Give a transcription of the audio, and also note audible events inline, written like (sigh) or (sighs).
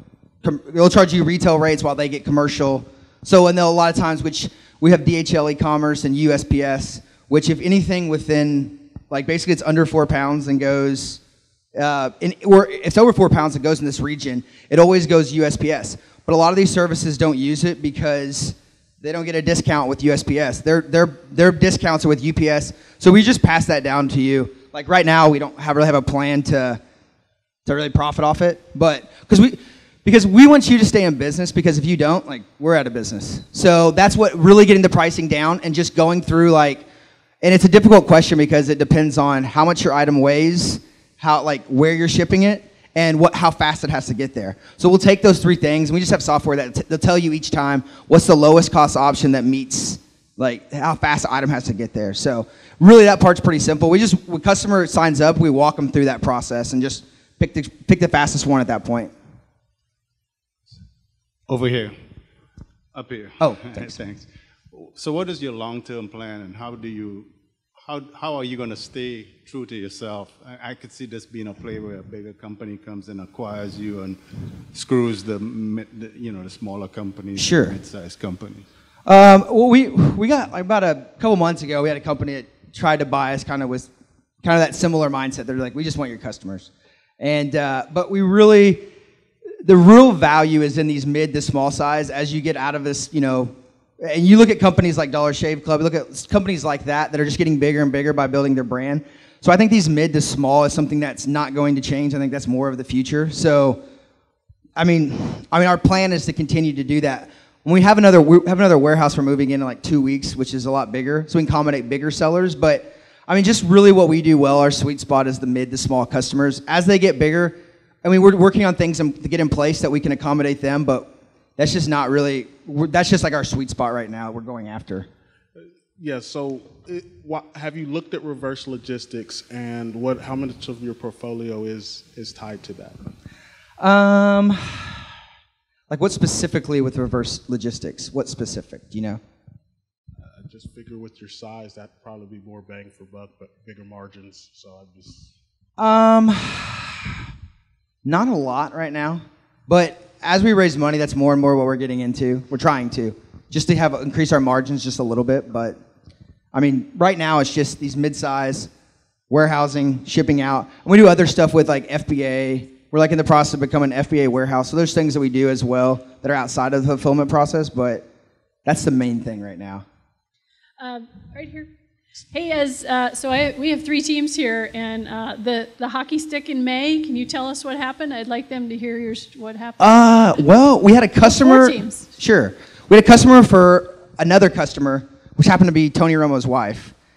they'll charge you retail rates while they get commercial. So, and they'll a lot of times, which we have DHL e-commerce and USPS, which if anything within, like basically it's under four pounds and goes, uh, or if it's over four pounds and goes in this region, it always goes USPS. But a lot of these services don't use it because they don't get a discount with USPS. Their, their, their discounts are with UPS. So we just pass that down to you. Like right now, we don't have, really have a plan to, to really profit off it. But because we, because we want you to stay in business because if you don't, like we're out of business. So that's what really getting the pricing down and just going through like, and it's a difficult question because it depends on how much your item weighs, how like where you're shipping it, and what, how fast it has to get there. So we'll take those three things, and we just have software that t- they'll tell you each time what's the lowest cost option that meets like how fast the item has to get there. So really, that part's pretty simple. We just when customer signs up, we walk them through that process and just pick the pick the fastest one at that point. Over here, up here. Oh, (laughs) thanks. thanks. So, what is your long-term plan, and how do you how, how are you going to stay true to yourself? I, I, could see this being a play where a bigger company comes and acquires you and screws the, the you know the smaller companies, sure. mid-sized companies. Um, well, we we got like, about a couple months ago, we had a company that tried to buy us, kind of with kind of that similar mindset. They're like, we just want your customers, and uh, but we really the real value is in these mid to small size as you get out of this, you know, and you look at companies like Dollar Shave Club, you look at companies like that that are just getting bigger and bigger by building their brand. So I think these mid to small is something that's not going to change. I think that's more of the future. So, I mean, I mean, our plan is to continue to do that. When we have another, we have another warehouse we're moving in in like two weeks, which is a lot bigger, so we can accommodate bigger sellers. But I mean, just really what we do well, our sweet spot is the mid to small customers. As they get bigger, I mean, we're working on things to get in place that we can accommodate them, but that's just not really. That's just like our sweet spot right now. We're going after. Yeah, so it, have you looked at reverse logistics and what, how much of your portfolio is, is tied to that? Um, like what specifically with reverse logistics? What specific? Do you know? I just figure with your size, that'd probably be more bang for buck, but bigger margins, so I just. Um, (sighs) not a lot right now, but as we raise money, that's more and more what we're getting into. We're trying to just to have increase our margins just a little bit, but I mean, right now it's just these mid-size warehousing, shipping out, and we do other stuff with like FBA. We're like in the process of becoming an FBA warehouse, so there's things that we do as well that are outside of the fulfillment process, but that's the main thing right now. Um, right here. Hey, as uh, so, I, we have three teams here, and uh, the the hockey stick in May. Can you tell us what happened? I'd like them to hear yours. What happened? Uh, well, we had a customer. teams. Sure. We had a customer for another customer, which happened to be Tony Romo's wife.